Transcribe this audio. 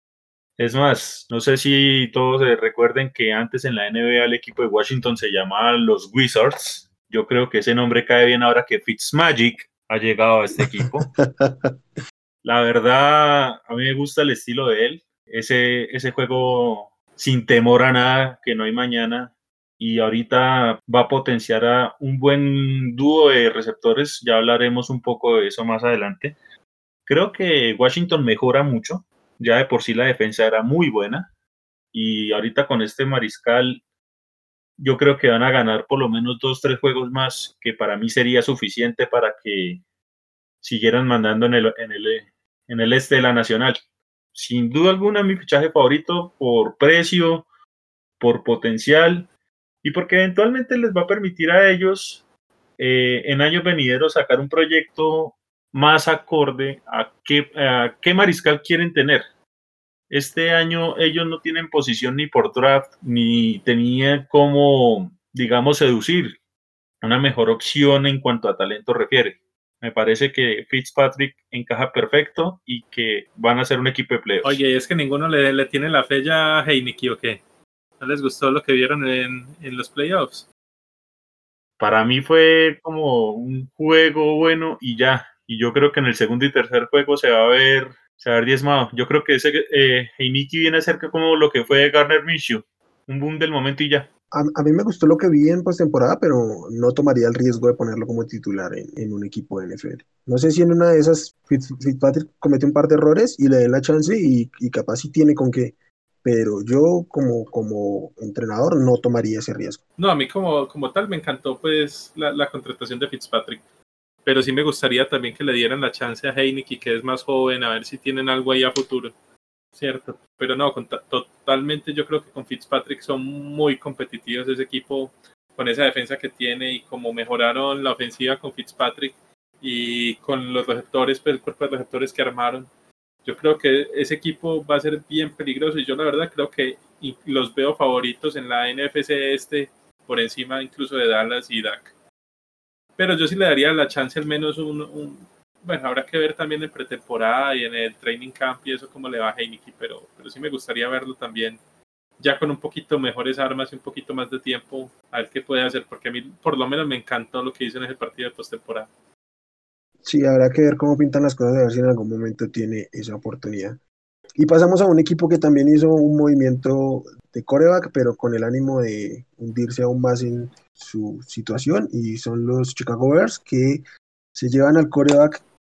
Es más, no sé si todos recuerden que antes en la NBA el equipo de Washington se llamaba los Wizards. Yo creo que ese nombre cae bien ahora que Fitzmagic ha llegado a este equipo. la verdad, a mí me gusta el estilo de él. Ese, ese juego sin temor a nada, que no hay mañana. Y ahorita va a potenciar a un buen dúo de receptores. Ya hablaremos un poco de eso más adelante. Creo que Washington mejora mucho ya de por sí la defensa era muy buena y ahorita con este mariscal yo creo que van a ganar por lo menos dos, tres juegos más, que para mí sería suficiente para que siguieran mandando en el, en el, en el este de la Nacional. Sin duda alguna mi fichaje favorito por precio, por potencial y porque eventualmente les va a permitir a ellos eh, en años venideros sacar un proyecto más acorde a qué, qué mariscal quieren tener. Este año ellos no tienen posición ni por draft, ni tenían como, digamos, seducir una mejor opción en cuanto a talento refiere. Me parece que Fitzpatrick encaja perfecto y que van a ser un equipo de playoffs. Oye, ¿es que ninguno le, le tiene la fe ya a Heineken o qué? ¿No les gustó lo que vieron en, en los playoffs? Para mí fue como un juego bueno y ya y yo creo que en el segundo y tercer juego se va a ver, se va a ver diezmado. Yo creo que ese eh, Heiniki viene a ser como lo que fue Garner Minshew, un boom del momento y ya. A, mí me gustó lo que vi en postemporada, pero no tomaría el riesgo de ponerlo como titular en, un equipo de NFL. No sé si en una de esas Fitzpatrick comete un par de errores y le den la chance y, capaz si tiene con qué pero yo como, como entrenador no tomaría ese riesgo. No, a mí como, como tal me encantó pues la, la contratación de Fitzpatrick pero sí me gustaría también que le dieran la chance a Heineken, que es más joven, a ver si tienen algo ahí a futuro, ¿cierto? Pero no, totalmente yo creo que con Fitzpatrick son muy competitivos ese equipo con esa defensa que tiene y como mejoraron la ofensiva con Fitzpatrick y con los receptores, pues el cuerpo de receptores que armaron, yo creo que ese equipo va a ser bien peligroso y yo la verdad creo que los veo favoritos en la NFC este por encima incluso de Dallas y Dak pero yo sí le daría la chance al menos un, bueno, habrá que ver también en pretemporada y en el training camp y eso cómo le va a Heineken, pero, pero sí me gustaría verlo también ya con un poquito mejores armas y un poquito más de tiempo a ver qué puede hacer, porque a mí por lo menos me encantó lo que hizo en ese partido de postemporada. Sí, habrá que ver cómo pintan las cosas, a ver si en algún momento tiene esa oportunidad. Y pasamos a un equipo que también hizo un movimiento de coreback, pero con el ánimo de hundirse aún más en su situación, y son los Chicago Bears que se llevan al coreback